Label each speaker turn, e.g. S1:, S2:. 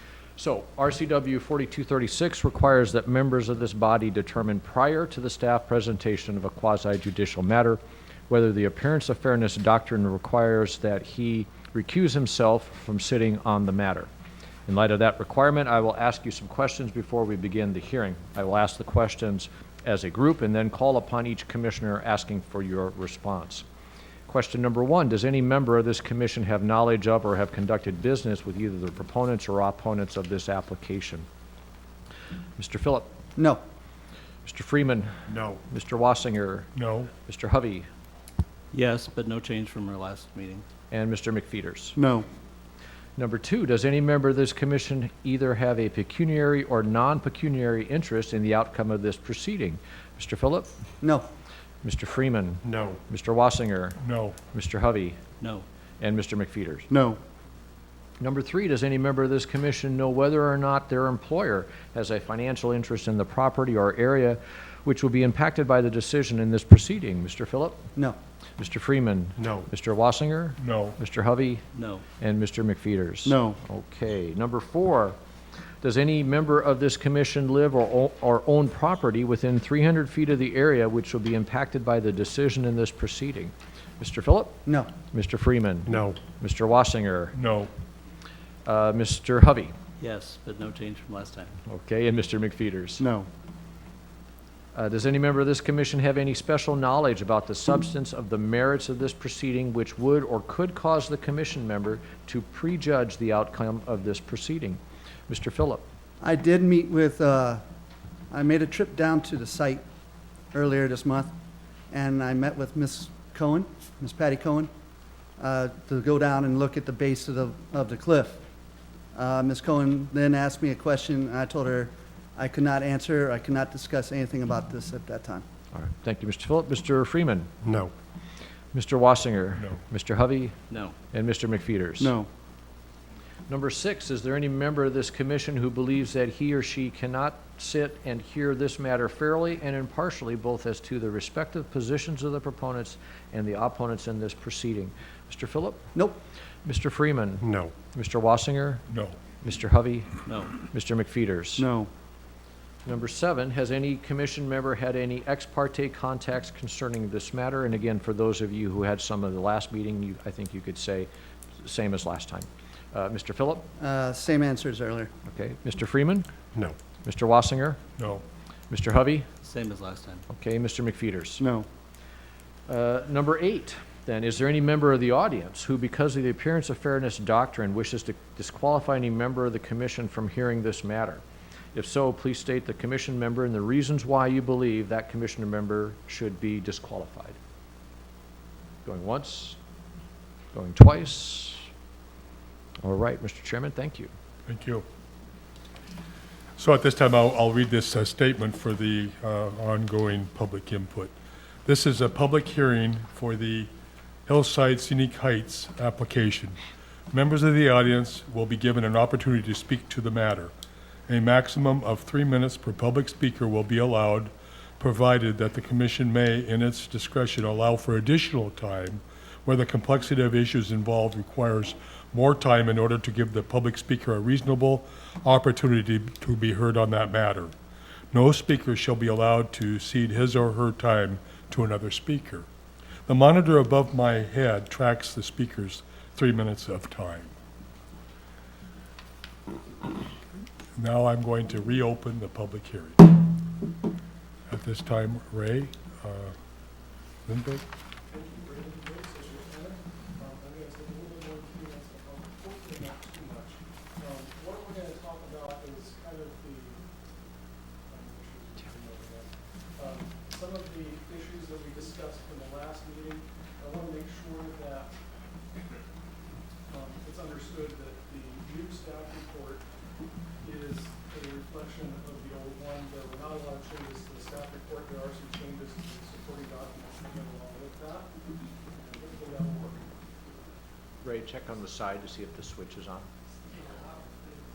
S1: So RCW 4236 requires that members of this body determine prior to the staff presentation of a quasi-judicial matter whether the appearance of fairness doctrine requires that he recuse himself from sitting on the matter. In light of that requirement, I will ask you some questions before we begin the hearing. I will ask the questions as a group and then call upon each commissioner asking for your response. Question number one, does any member of this commission have knowledge of or have conducted business with either the proponents or opponents of this application? Mr. Philip,
S2: No.
S1: Mr. Freeman,
S3: No.
S1: Mr. Wassinger,
S3: No.
S1: Mr. Hovey,
S4: Yes, but no change from our last meeting.
S1: and Mr. McFeeters.
S2: No.
S1: Number two, does any member of this commission either have a pecuniary or non-pecuniary interest in the outcome of this proceeding? Mr. Philip,
S2: No.
S1: Mr. Freeman,
S3: No.
S1: Mr. Wassinger,
S3: No.
S1: Mr. Hovey,
S4: No,
S1: and Mr. McFeeters.
S2: No.
S1: Number three, does any member of this commission know whether or not their employer has a financial interest in the property or area which will be impacted by the decision in this proceeding? Mr. Philip?
S2: No.
S1: Mr. Freeman?
S3: No.
S1: Mr. Wassinger?
S3: No.
S1: Mr. Hovey?
S4: no,
S1: And Mr. McFeeters?
S2: No.
S1: Okay. Number four, does any member of this commission live or, o- or own property within 300 feet of the area which will be impacted by the decision in this proceeding? Mr. Philip?
S2: No.
S1: Mr. Freeman?
S3: No.
S1: Mr. Wassinger?
S3: No.
S1: Uh, Mr. Hovey?
S4: yes, but no change from last time.
S1: Okay, and Mr. McFeeters.
S2: No.
S1: Uh, Does any member of this commission have any special knowledge about the substance of the merits of this proceeding which would or could cause the commission member to prejudge the outcome of this proceeding? Mr. Phillip.
S2: I did meet with, uh, I made a trip down to the site earlier this month, and I met with Miss Cohen, Miss Patty Cohen, uh, to go down and look at the base of the, of the cliff. Uh, Ms. Cohen then asked me a question, and I told her I could not answer, I could not discuss anything about this at that time.
S1: All right, thank you, Mr. Phillip. Mr. Freeman.
S3: No.
S1: Mr. Wassinger.
S3: No.
S1: Mr. Hovey
S4: No,
S1: and Mr. McFeeters.
S2: No.
S1: Number six, is there any member of this commission who believes that he or she cannot sit and hear this matter fairly and impartially, both as to the respective positions of the proponents and the opponents in this proceeding? Mr. Phillip?
S2: Nope.
S1: Mr. Freeman?
S3: No.
S1: Mr. Wassinger?
S3: No.
S1: Mr. Hovey?
S4: no,
S1: Mr. McFeeters?
S2: No.
S1: Number seven, has any commission member had any ex parte contacts concerning this matter? And again, for those of you who had some of the last meeting, you, I think you could say same as last time. Uh, Mr. Phillip?
S2: Uh, Same answers earlier.
S1: Okay. Mr. Freeman?
S3: No.
S1: Mr. Wassinger?
S3: No.
S1: Mr. Hovey?
S4: same as last time.
S1: Okay, Mr. McFeeters.
S2: No.
S1: Uh, Number eight, then, is there any member of the audience who, because of the appearance of fairness doctrine, wishes to disqualify any member of the commission from hearing this matter? If so, please state the commission member and the reasons why you believe that commissioner member should be disqualified. Going once, going twice. All right, Mr. Chairman, thank you.
S3: Thank you. So at this time, I'll, I'll read this uh, statement for the uh, ongoing public input. This is a public hearing for the Hillside Scenic Heights application. Members of the audience will be given an opportunity to speak to the matter. A maximum of three minutes per public speaker will be allowed, provided that the commission may, in its discretion, allow for additional time where the complexity of issues involved requires more time in order to give the public speaker a reasonable opportunity to be heard on that matter. No speaker shall be allowed to cede his or her time to another speaker. The monitor above my head tracks the speaker's three minutes of time. Now I'm going to reopen the public hearing. At this time, Ray uh, Lindberg?
S5: What we're gonna talk about is kind of the, um, issues we can go over. Um, some of the issues that we discussed in the last meeting. I wanna make sure that, um, it's understood that the new staff report is a reflection of the old one. There were not a lot of changes to the staff report. There are some changes to the supporting documents that go along with that. And hopefully that'll work.
S1: Ray, check on the side to see if the switch is on.